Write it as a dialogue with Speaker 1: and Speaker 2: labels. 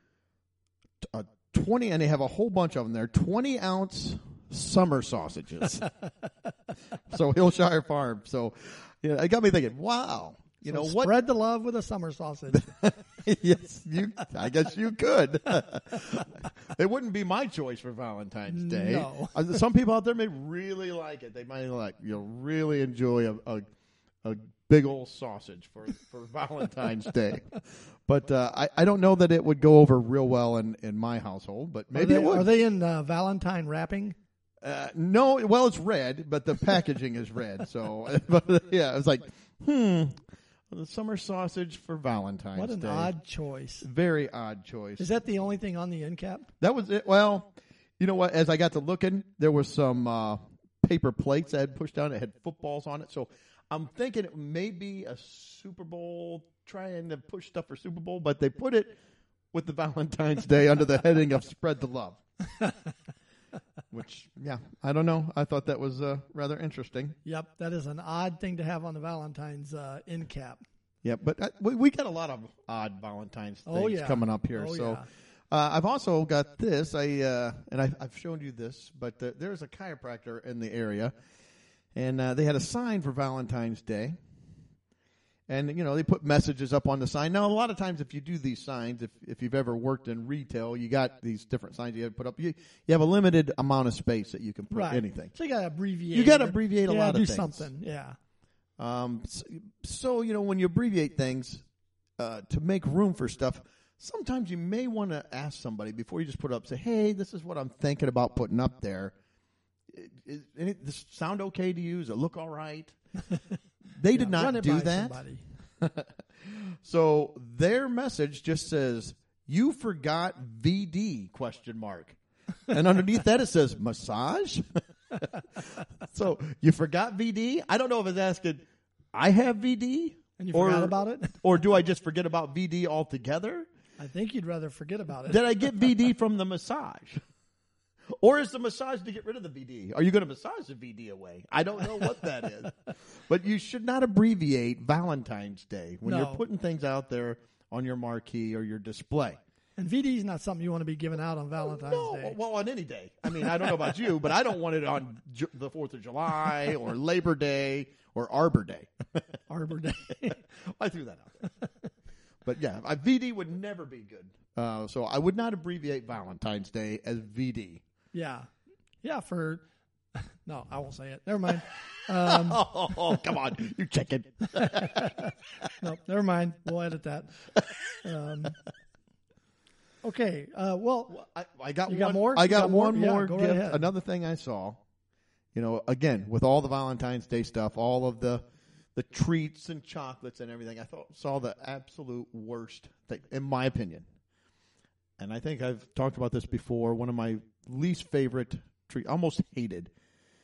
Speaker 1: t- uh, twenty, and they have a whole bunch of them there. Twenty ounce summer sausages. so Hillshire Farm. So yeah, it got me thinking. Wow, you know
Speaker 2: So
Speaker 1: what?
Speaker 2: Spread the love with a summer sausage.
Speaker 1: yes, you. I guess you could. it wouldn't be my choice for Valentine's Day.
Speaker 2: No.
Speaker 1: Uh, Some people out there may really like it. They might like you'll really enjoy a a, a big old sausage for for Valentine's Day. But uh, I I don't know that it would go over real well in in my household. But maybe
Speaker 2: are,
Speaker 1: it
Speaker 2: they,
Speaker 1: would.
Speaker 2: are they in uh, Valentine wrapping?
Speaker 1: Uh, no, well, it's red, but the packaging is red. So, but, yeah, I was like, hmm, the summer sausage for Valentine's
Speaker 2: What an
Speaker 1: Day.
Speaker 2: odd choice.
Speaker 1: very odd choice.
Speaker 2: Is that the only thing on the end cap?
Speaker 1: that was it. Well, you know what? As I got to looking, there was some uh, paper plates I had pushed down. It had footballs on it. So I'm thinking it may be a Super Bowl, trying to push stuff for Super Bowl, but they put it with the Valentine's Day under the heading of Spread the Love. Which, yeah, I don't know. I thought that was uh, rather interesting.
Speaker 2: Yep, that is an odd thing to have on the Valentine's uh, end cap.
Speaker 1: Yeah, but I, we, we got a lot of odd Valentine's things
Speaker 2: Oh, yeah.
Speaker 1: coming up here.
Speaker 2: Oh,
Speaker 1: so
Speaker 2: yeah.
Speaker 1: uh, I've also got this. I uh, and I, I've shown you this, but uh, there's a chiropractor in the area, and uh, they had a sign for Valentine's Day. And you know they put messages up on the sign. Now a lot of times, if you do these signs, if if you've ever worked in retail, you got these different signs you have to put up. You you have a limited amount of space that you can put
Speaker 2: Right.
Speaker 1: anything.
Speaker 2: So you got to abbreviate.
Speaker 1: You gotta
Speaker 2: it.
Speaker 1: abbreviate a
Speaker 2: Yeah,
Speaker 1: lot of
Speaker 2: do
Speaker 1: things.
Speaker 2: something. Yeah.
Speaker 1: Um, so, so, you know, when you abbreviate things uh, to make room for stuff, sometimes you may want to ask somebody before you just put it up. Say, "Hey, this is what I'm thinking about putting up there. Is, is, any- does it sound okay to you? Does it look all right?" They did
Speaker 2: Run
Speaker 1: not
Speaker 2: it
Speaker 1: do
Speaker 2: by
Speaker 1: that,
Speaker 2: Somebody.
Speaker 1: so their message just says, "You forgot VD?" Question mark. And underneath that it says massage. so you forgot VD? I don't know if it's asking, I have VD,
Speaker 2: And you forgot about it?
Speaker 1: or do I just forget about VD altogether?
Speaker 2: I think you'd rather forget about it.
Speaker 1: Did I get VD from the massage? Or is the massage to get rid of the VD? Are you going to massage the VD away? I don't know what that is. But you should not abbreviate Valentine's Day when
Speaker 2: No.
Speaker 1: you're putting things out there on your marquee or your display.
Speaker 2: and VD is not something you want to be giving out on Valentine's
Speaker 1: No,
Speaker 2: Day.
Speaker 1: well, on any day. I mean, I don't know about you, but I don't want it on Ju- the 4th of July or Labor Day or Arbor Day.
Speaker 2: Arbor Day.
Speaker 1: I threw that out there. But yeah, I, VD would never be good. Uh, so I would not abbreviate Valentine's Day as VD.
Speaker 2: yeah. Yeah, for. No, I won't say it. Never mind.
Speaker 1: Oh, oh, come on, you chicken.
Speaker 2: No, never mind. We'll edit that. Um, okay. Uh, well,
Speaker 1: I, I got
Speaker 2: You
Speaker 1: one,
Speaker 2: got more?
Speaker 1: I
Speaker 2: You
Speaker 1: got,
Speaker 2: got more?
Speaker 1: one
Speaker 2: Yeah,
Speaker 1: more
Speaker 2: go right
Speaker 1: gift.
Speaker 2: ahead.
Speaker 1: Another thing I saw, you know, again with all the Valentine's Day stuff, all of the the treats and chocolates and everything. I thought saw the absolute worst thing, in my opinion. And I think I've talked about this before. One of my least favorite treat, almost hated,